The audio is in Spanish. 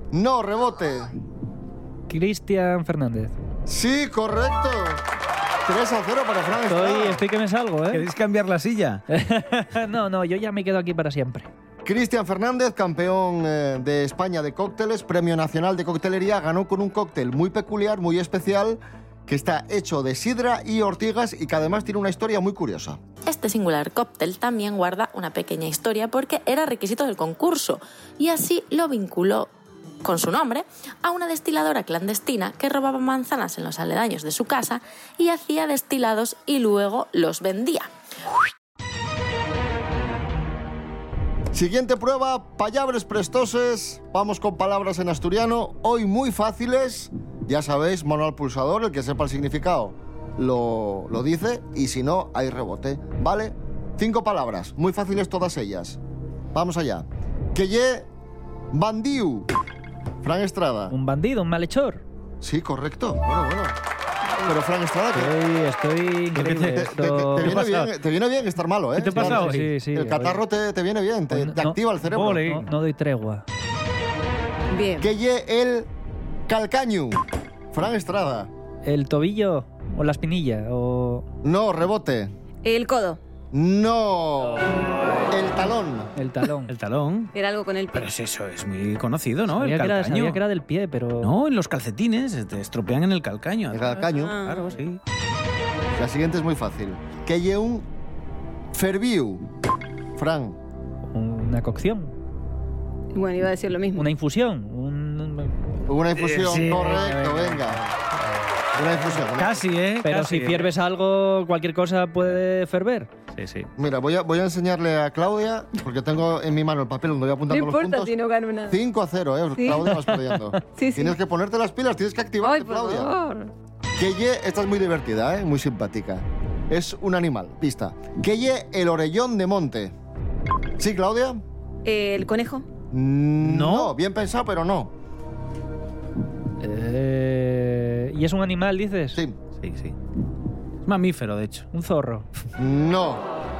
No, rebote. Cristian Fernández. Sí, correcto. 3 a 0 para Fran Estoy, Estrada. estoy que me salgo, ¿eh? ¿Queréis cambiar la silla? no, no, yo ya me quedo aquí para siempre. Cristian Fernández, campeón eh, de España de cócteles, Premio Nacional de Coctelería, ganó con un cóctel muy peculiar, muy especial, que está hecho de sidra y ortigas y que además tiene una historia muy curiosa. Este singular cóctel también guarda una pequeña historia porque era requisito del concurso y así lo vinculó con su nombre a una destiladora clandestina que robaba manzanas en los aledaños de su casa y hacía destilados y luego los vendía. Siguiente prueba, palabras prestoses. Vamos con palabras en asturiano, hoy muy fáciles. Ya sabéis, mano al pulsador, el que sepa el significado lo, lo dice y si no, hay rebote. ¿Vale? Cinco palabras, muy fáciles todas ellas. Vamos allá. Que ye bandiu. Fran Estrada. Un bandido, un malhechor. Sí, correcto. Bueno, bueno. Pero Fran Estrada, que- Estoy, estoy increíble. te, te- Esto... te viene ¿Qué pasa? bien, te viene bien estar malo, ¿eh? ¿Qué te pasa Claro, hoy? Sí, sí, El hoy- catarro te, te viene bien, te, hoy te no- activa el cerebro. Ole. No, no doy tregua. Bien. Que ye el calcañu. Fran Estrada. El tobillo o la espinilla o No, rebote. El codo. No. El talón. el talón. El talón. Era algo con el pie. Pero es eso, es muy conocido, ¿no? sabía, el que era, calcaño. sabía que era del pie, pero... No, en los calcetines, te estropean en el calcaño. El calcaño. Ah. Claro, sí. La siguiente es muy fácil. Que ye un ferviu. Fran. Una cocción, Bueno, iba a decir lo mismo. una infusión, un... Una infusión, Eh, Sí, correcto, venga. Una infusión. una- Casi, ¿eh? Pero Casi, si ¿eh? hierves algo, cualquier cosa puede ferver. Sí, sí. Mira, voy a, voy a enseñarle a Claudia, porque tengo en mi mano el papel donde voy No apuntando los importa puntos. si no gano nada. 5 a 0, ¿eh? Sí. Claudia vas perdiendo. Sí, sí. Tienes que ponerte las pilas, tienes que activarte, Ay, por Claudia. favor. Que ye, esta es muy divertida, ¿eh? Muy simpática. Es un animal, pista. Que ye el orellón de monte. ¿Sí, Claudia? El conejo. Mm, No. bien pensado, pero no. Eh, ¿Y es un animal, dices? Sí. Sí, sí. Es mamífero, de hecho. Un zorro. No.